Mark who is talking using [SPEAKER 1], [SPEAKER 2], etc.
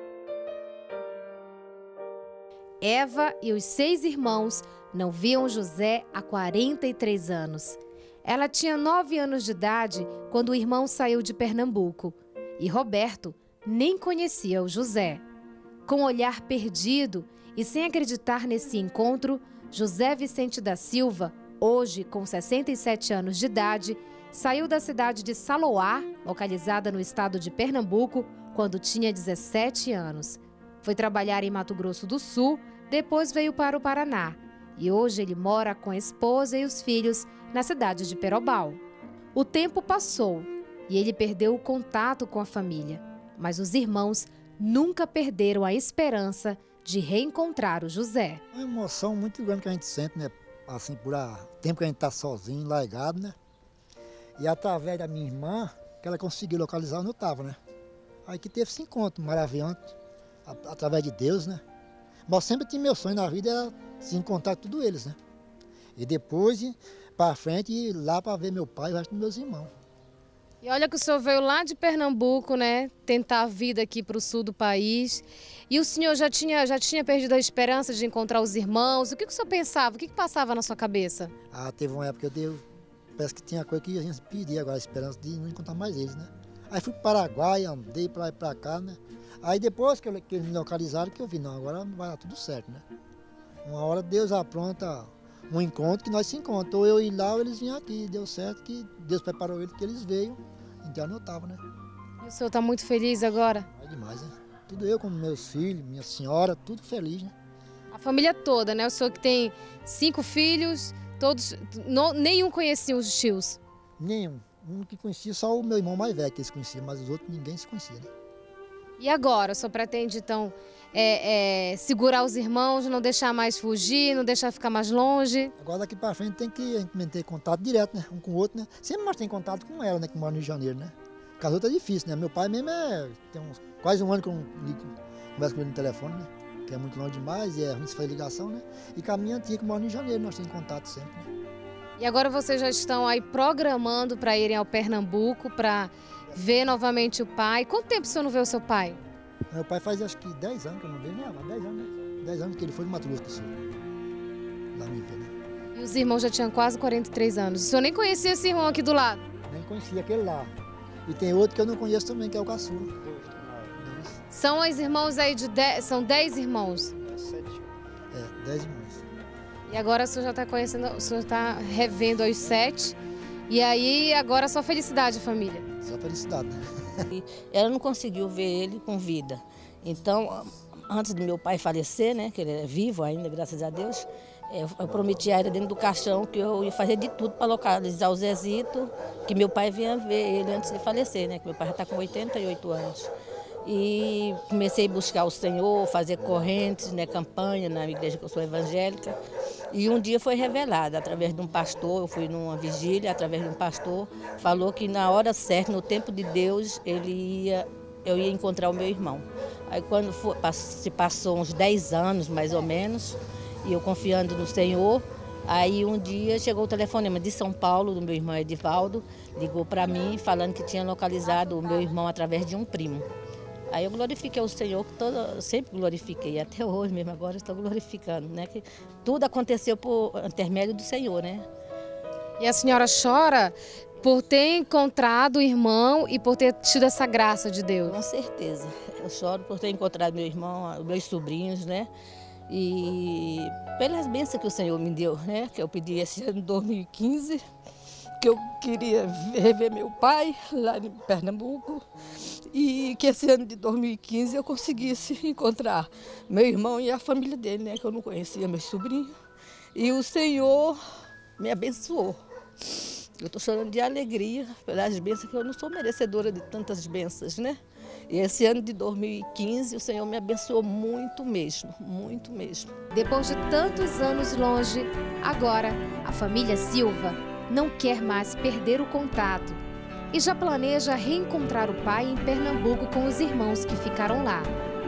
[SPEAKER 1] Eva e os seis irmãos não viam José há 43 anos. Ela tinha nove anos de idade quando o irmão saiu de Pernambuco e Roberto nem conhecia o José. Com o olhar perdido e sem acreditar nesse encontro, José Vicente da Silva, hoje com 67 anos de idade, saiu da cidade de Saloá, localizada no estado de Pernambuco, quando tinha 17 anos. Foi trabalhar em Mato Grosso do Sul, depois veio para o Paraná e hoje ele mora com a esposa e os filhos na cidade de Perobal. O tempo passou e ele perdeu o contato com a família, mas os irmãos nunca perderam a esperança de reencontrar o José.
[SPEAKER 2] Uma emoção muito grande que a gente sente, né? Assim, por a tempo que a gente está sozinho, largado, né? E através da minha irmã, que ela conseguiu localizar onde eu estava, né? Aí que teve esse encontro maravilhoso através de Deus, né? Mas sempre tinha meu sonho na vida era se encontrar com todos eles, né? E depois, para frente, ir lá para ver meu pai e o resto dos meus irmãos.
[SPEAKER 1] E olha que o senhor veio lá de Pernambuco, né? Tentar a vida aqui para o sul do país. E o senhor já tinha, já tinha perdido a esperança de encontrar os irmãos? O que, que o senhor pensava? O que, que passava na sua cabeça?
[SPEAKER 2] Ah, teve uma época que eu dei, parece que tinha coisa que a gente pedia agora, a esperança de não encontrar mais eles, né? Aí fui para o Paraguai, andei para lá e para cá, né? Aí depois que, eu, que eles me localizaram, que eu vi, não, agora vai dar tudo certo, né? Uma hora Deus apronta um encontro que nós se encontramos. Ou eu ir lá ou eles vinham aqui. Deu certo que Deus preparou eles que eles veio. Então eu estava, né?
[SPEAKER 1] E o senhor está muito feliz agora?
[SPEAKER 2] É demais, né? Tudo eu, como meus filhos, minha senhora, tudo feliz, né?
[SPEAKER 1] A família toda, né? O senhor que tem cinco filhos, todos. No, nenhum conhecia os tios?
[SPEAKER 2] Nenhum. Um que conhecia só o meu irmão mais velho que eles conheciam, mas os outros ninguém se conhecia, né?
[SPEAKER 1] E agora, senhor pretende então é, é, segurar os irmãos, não deixar mais fugir, não deixar ficar mais longe?
[SPEAKER 2] Agora daqui para frente tem que manter contato direto, né? Um com o outro, né? Sempre mais tem contato com ela, né? Que mora no Rio de Janeiro, né? Com as outras é difícil, né? Meu pai mesmo é. Tem uns, quase um ano que eu não converso com ele no telefone, né? Que é muito longe demais e é ruim se fazer ligação, né? E com a minha tia que mora de Janeiro, nós temos contato sempre, né?
[SPEAKER 1] E agora vocês já estão aí programando para irem ao Pernambuco para ver novamente o pai. Quanto tempo o senhor não vê o seu pai?
[SPEAKER 2] Meu pai faz acho que 10 anos que eu não vejo, né? 10 anos, né? 10 anos que ele foi no Mato Grosso do Sul. Lá me vê, né?
[SPEAKER 1] E os irmãos já tinham quase 43 anos. O senhor nem conhecia esse irmão aqui do lado?
[SPEAKER 2] Nem conhecia aquele lá. E tem outro que eu não conheço também, que é o caçula.
[SPEAKER 1] São os irmãos aí de 10, são 10 irmãos?
[SPEAKER 2] É, 10 irmãos.
[SPEAKER 1] E agora o senhor já está conhecendo, o senhor está revendo os sete. E aí agora só felicidade, família?
[SPEAKER 2] Só felicidade, né?
[SPEAKER 3] Ela não conseguiu ver ele com vida. Então, antes do meu pai falecer, né, que ele é vivo ainda, graças a Deus, eu prometi a ele dentro do caixão que eu ia fazer de tudo para localizar o Zezito, que meu pai vinha ver ele antes de falecer, né, que meu pai já está com 88 anos. E comecei a buscar o Senhor, fazer correntes, né, campanha na igreja que eu sou evangélica. E um dia foi revelado através de um pastor, eu fui numa vigília, através de um pastor, falou que na hora certa, no tempo de Deus, ele ia, eu ia encontrar o meu irmão. Aí quando for, se passou uns 10 anos, mais ou menos, e eu confiando no Senhor, aí um dia chegou o telefonema de São Paulo, do meu irmão Edivaldo, ligou para mim falando que tinha localizado o meu irmão através de um primo. Aí eu glorifiquei o Senhor, que todo, sempre glorifiquei, até hoje mesmo, agora estou glorificando, né? Que tudo aconteceu por intermédio do Senhor, né?
[SPEAKER 1] E a senhora chora por ter encontrado o irmão e por ter tido essa graça de Deus?
[SPEAKER 3] Com certeza. Eu choro por ter encontrado meu irmão, meus sobrinhos, né? E pelas bênçãos que o Senhor me deu, né? Que eu pedi esse ano 2015 que eu queria rever meu pai lá em Pernambuco e que esse ano de 2015 eu conseguisse encontrar meu irmão e a família dele, né, que eu não conhecia, meu sobrinho. E o Senhor me abençoou. Eu estou chorando de alegria pelas bênçãos, que eu não sou merecedora de tantas bênçãos, né? E esse ano de 2015 o Senhor me abençoou muito mesmo, muito mesmo.
[SPEAKER 1] Depois de tantos anos longe, agora a família Silva não quer mais perder o contato e já planeja reencontrar o pai em Pernambuco com os irmãos que ficaram lá.